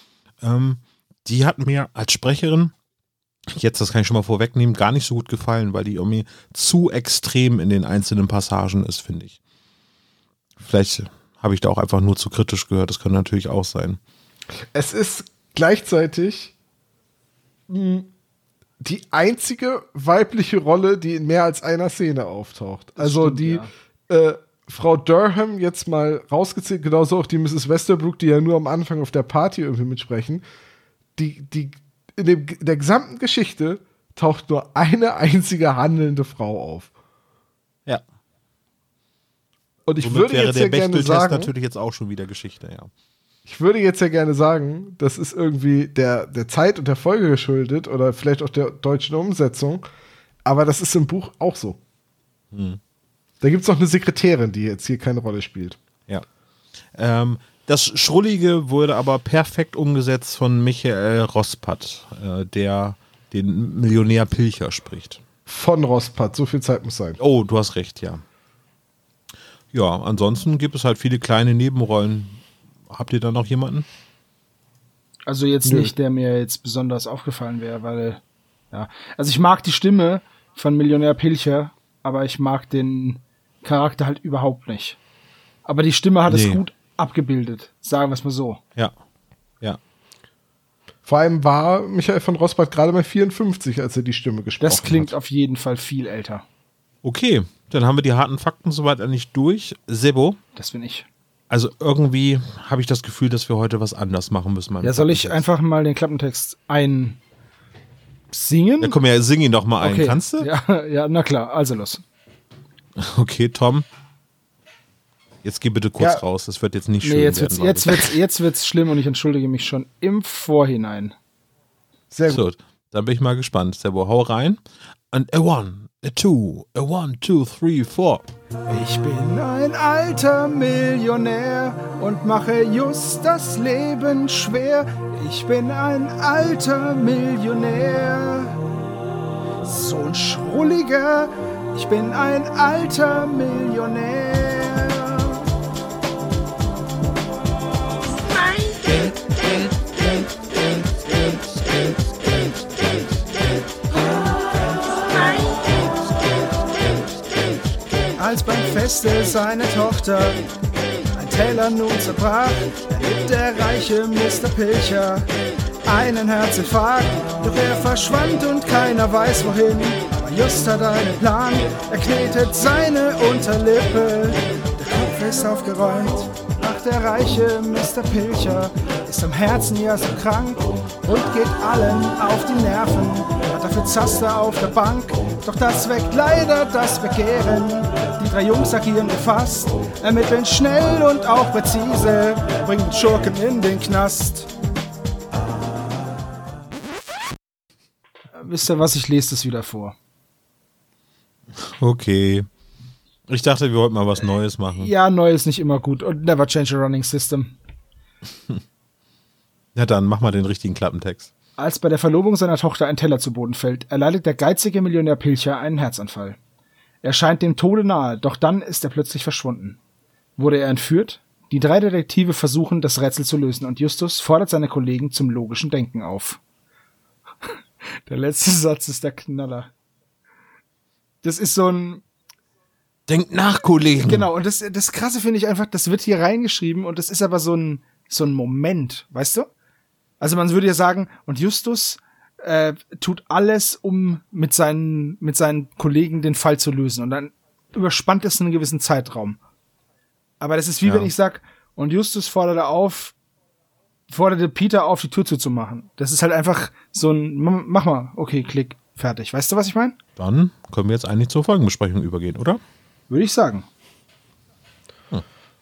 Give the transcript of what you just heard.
Ähm, die hat mir als Sprecherin, jetzt das kann ich schon mal vorwegnehmen, gar nicht so gut gefallen, weil die irgendwie zu extrem in den einzelnen Passagen ist, finde ich. Vielleicht habe ich da auch einfach nur zu kritisch gehört, das kann natürlich auch sein. Es ist gleichzeitig mh, die einzige weibliche Rolle, die in mehr als einer Szene auftaucht. also stimmt, die ja. Äh, Frau Durham jetzt mal rausgezählt, genauso auch die Mrs. Westerbrook, die ja nur am Anfang auf der Party irgendwie mitsprechen. Die, die, in, dem, in der gesamten Geschichte taucht nur eine einzige handelnde Frau auf. Ja. Und ich Somit würde wäre jetzt der ja gerne sagen, natürlich jetzt auch schon wieder Geschichte, ja. Ich würde jetzt ja gerne sagen, das ist irgendwie der, der Zeit und der Folge geschuldet oder vielleicht auch der deutschen Umsetzung, aber das ist im Buch auch so. Da gibt es noch eine Sekretärin, die jetzt hier keine Rolle spielt. Ja. Ähm, das Schrullige wurde aber perfekt umgesetzt von Michael Rospat, äh, der den Millionär Pilcher spricht. Von Rospat, so viel Zeit muss sein. Oh, du hast recht, ja. Ja, ansonsten gibt es halt viele kleine Nebenrollen. Habt ihr da noch jemanden? Also jetzt Nö. nicht, der mir jetzt besonders aufgefallen wäre, weil, ja. Also ich mag die Stimme von Millionär Pilcher, aber ich mag den Charakter halt überhaupt nicht. Aber die Stimme hat es Nee. gut abgebildet, sagen wir es mal so. Ja. Ja. Vor allem war Michael von Rospat gerade mal 54, als er die Stimme gesprochen Das klingt hat. auf jeden Fall viel älter. Okay, dann haben wir die harten Fakten soweit eigentlich durch. Sebo, Das bin ich. also irgendwie habe ich das Gefühl, dass wir heute was anders machen müssen. Ja, soll ich einfach mal den Klappentext ein singen? Ja, komm her, sing ihn doch mal ein. Kannst du? Ja, ja, na klar, also los. Okay, Tom. Jetzt geh bitte kurz Ja. raus. Das wird jetzt nicht schön Nee, jetzt werden. wird's, jetzt wird's, jetzt wird's schlimm und ich entschuldige mich schon im Vorhinein. Sehr gut. So, dann bin ich mal gespannt. Sebo, hau rein. And a one, a two, a one, two, three, four. Ich bin ein alter Millionär und mache just das Leben schwer. Ich bin ein alter Millionär. So ein Schrulliger. Ich bin ein alter Millionär. Als beim Feste seine Tochter ein Teller nun zerbrach, erlitt der reiche Mr. Pilcher einen Herzinfarkt. Doch er verschwand und keiner weiß wohin. Just hat einen Plan, er knetet seine Unterlippe. Der Kopf ist aufgeräumt, ach der reiche Mr. Pilcher ist am Herzen ja so krank und geht allen auf die Nerven. Hat dafür Zaster auf der Bank, doch das weckt leider das Begehren. Die drei Jungs agieren gefasst, ermitteln schnell und auch präzise, bringen Schurken in den Knast. Wisst ihr was, ich lese das wieder vor. Okay. Ich dachte, wir wollten mal was Neues machen. Ja, neu ist nicht immer gut und never change a running system. Ja, dann mach mal den richtigen Klappentext. Als bei der Verlobung seiner Tochter ein Teller zu Boden fällt, erleidet der geizige Millionär Pilcher einen Herzanfall. Er scheint dem Tode nahe, doch dann ist er plötzlich verschwunden. Wurde er entführt? Die drei Detektive versuchen, das Rätsel zu lösen und Justus fordert seine Kollegen zum logischen Denken auf. Der letzte Satz ist der Knaller. Das ist so ein, Denkt nach, Kollegen. Genau, und das, das Krasse finde ich einfach, das wird hier reingeschrieben und das ist aber so ein, so ein Moment, weißt du? Also man würde ja sagen, und Justus äh, tut alles, um mit seinen, mit seinen Kollegen den Fall zu lösen und dann überspannt es einen gewissen Zeitraum. Aber das ist wie Ja. wenn ich sag, und Justus forderte auf, forderte Peter auf, die Tür zuzumachen. Das ist halt einfach so ein, mach mal, okay, klick, fertig. Weißt du, was ich meine? Dann können wir jetzt eigentlich zur Folgenbesprechung übergehen, oder? Würde ich sagen.